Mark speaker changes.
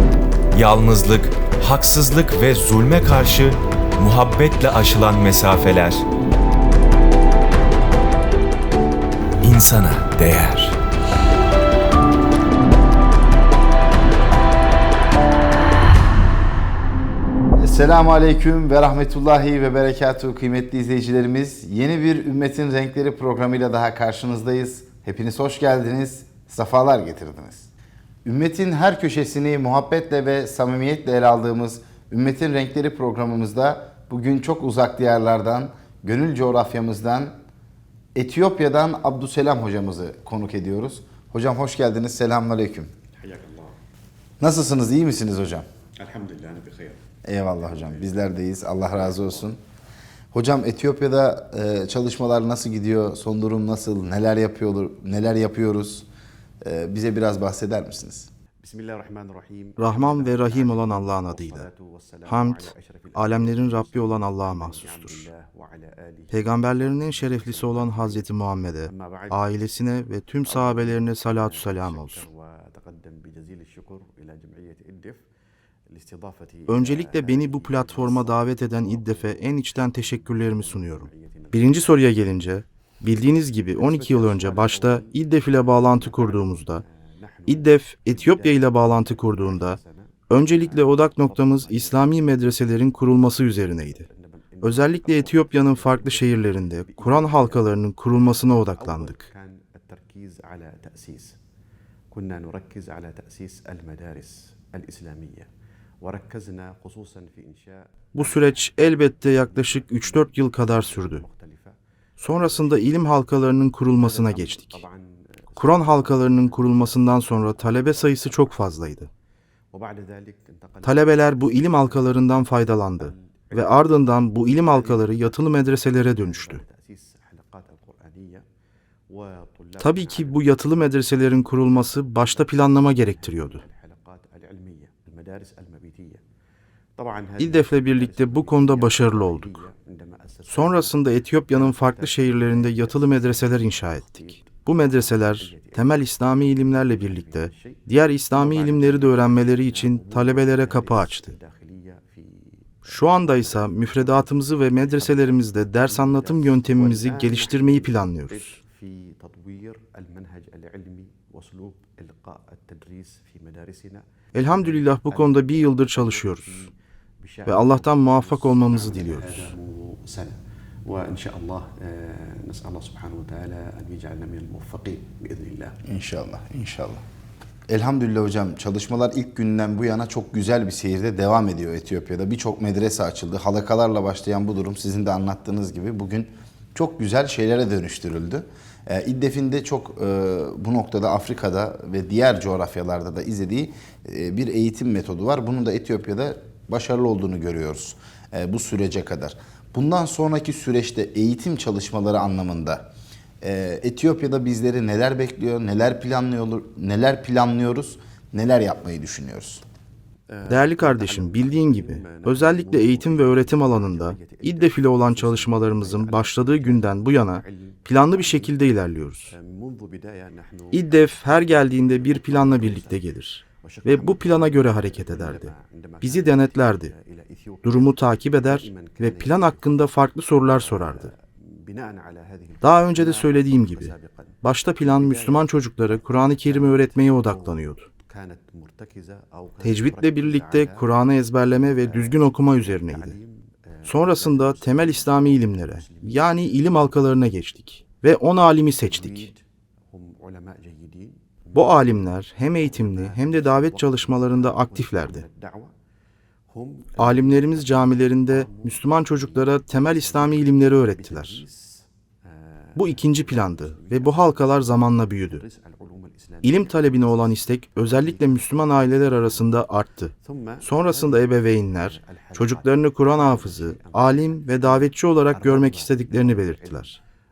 Speaker 1: Yalnızlık, haksızlık ve zulme karşı muhabbetle aşılan mesafeler. İnsana değer.
Speaker 2: Selamun Aleyküm ve Rahmetullahi ve Berekatuhu kıymetli izleyicilerimiz. Yeni bir Ümmetin Renkleri programıyla daha karşınızdayız. Hepiniz hoş geldiniz, sefalar getirdiniz. Ümmetin her köşesini muhabbetle ve samimiyetle ele aldığımız Ümmetin Renkleri programımızda bugün çok uzak diyarlardan, gönül coğrafyamızdan, Etiyopya'dan Abdüselam hocamızı konuk ediyoruz. Hocam hoş geldiniz, selamun aleyküm. Nasılsınız, iyi misiniz hocam?
Speaker 3: Elhamdülillah, ne bir hayır.
Speaker 2: Eyvallah hocam. Bizler deyiz. Allah razı olsun. Hocam Etiyopya'da e, çalışmalar nasıl gidiyor? Son durum nasıl? Neler yapıyorlar? Neler yapıyoruz? E, bize biraz bahseder misiniz?
Speaker 3: Bismillahirrahmanirrahim.
Speaker 4: Rahman ve Rahim olan Allah'ın adıyla. Hamd, alemlerin Rabbi olan Allah'a mahsustur. Peygamberlerinin şereflisi olan Hazreti Muhammed'e, ailesine ve tüm sahabelerine salatu selam olsun. Öncelikle beni bu platforma davet eden İddef'e en içten teşekkürlerimi sunuyorum. Birinci soruya gelince, bildiğiniz gibi 12 yıl önce başta İddef ile bağlantı kurduğumuzda, İddef Etiyopya ile bağlantı kurduğunda, öncelikle odak noktamız İslami medreselerin kurulması üzerineydi. Özellikle Etiyopya'nın farklı şehirlerinde Kur'an halkalarının kurulmasına odaklandık.
Speaker 3: كنا نركز على تأسيس المدارس الإسلامية
Speaker 4: bu süreç elbette yaklaşık 3-4 yıl kadar sürdü. Sonrasında ilim halkalarının kurulmasına geçtik. Kur'an halkalarının kurulmasından sonra talebe sayısı çok fazlaydı. Talebeler bu ilim halkalarından faydalandı ve ardından bu ilim halkaları yatılı medreselere dönüştü. Tabii ki bu yatılı medreselerin kurulması başta planlama gerektiriyordu. İDEF'le birlikte bu konuda başarılı olduk. Sonrasında Etiyopya'nın farklı şehirlerinde yatılı medreseler inşa ettik. Bu medreseler temel İslami ilimlerle birlikte diğer İslami ilimleri de öğrenmeleri için talebelere kapı açtı. Şu anda ise müfredatımızı ve medreselerimizde ders anlatım yöntemimizi geliştirmeyi planlıyoruz. Elhamdülillah bu konuda bir yıldır çalışıyoruz ve Allah'tan muvaffak olmamızı diliyoruz.
Speaker 3: وإنشاء نسأل الله سبحانه وتعالى أن يجعلنا من الموفقين بإذن
Speaker 2: İnşallah, inşallah. Elhamdülillah hocam çalışmalar ilk günden bu yana çok güzel bir seyirde devam ediyor Etiyopya'da. Birçok medrese açıldı. Halakalarla başlayan bu durum sizin de anlattığınız gibi bugün çok güzel şeylere dönüştürüldü. İddef'in de çok e, bu noktada Afrika'da ve diğer coğrafyalarda da izlediği e, bir eğitim metodu var. Bunun da Etiyopya'da başarılı olduğunu görüyoruz e, bu sürece kadar. Bundan sonraki süreçte eğitim çalışmaları anlamında Etiyopya'da bizleri neler bekliyor, neler planlıyor, neler planlıyoruz, neler yapmayı düşünüyoruz.
Speaker 4: Değerli kardeşim, bildiğin gibi özellikle eğitim ve öğretim alanında İddef ile olan çalışmalarımızın başladığı günden bu yana planlı bir şekilde ilerliyoruz. İddef her geldiğinde bir planla birlikte gelir ve bu plana göre hareket ederdi. Bizi denetlerdi, durumu takip eder ve plan hakkında farklı sorular sorardı. Daha önce de söylediğim gibi, başta plan Müslüman çocuklara Kur'an-ı Kerim'i öğretmeye odaklanıyordu. Tecvidle birlikte Kur'an'ı ezberleme ve düzgün okuma üzerineydi. Sonrasında temel İslami ilimlere, yani ilim halkalarına geçtik ve 10 alimi seçtik. Bu alimler hem eğitimli hem de davet çalışmalarında aktiflerdi. Alimlerimiz camilerinde Müslüman çocuklara temel İslami ilimleri öğrettiler. Bu ikinci plandı ve bu halkalar zamanla büyüdü. İlim talebine olan istek özellikle Müslüman aileler arasında arttı. Sonrasında ebeveynler çocuklarını Kur'an hafızı, alim ve davetçi olarak görmek istediklerini belirttiler.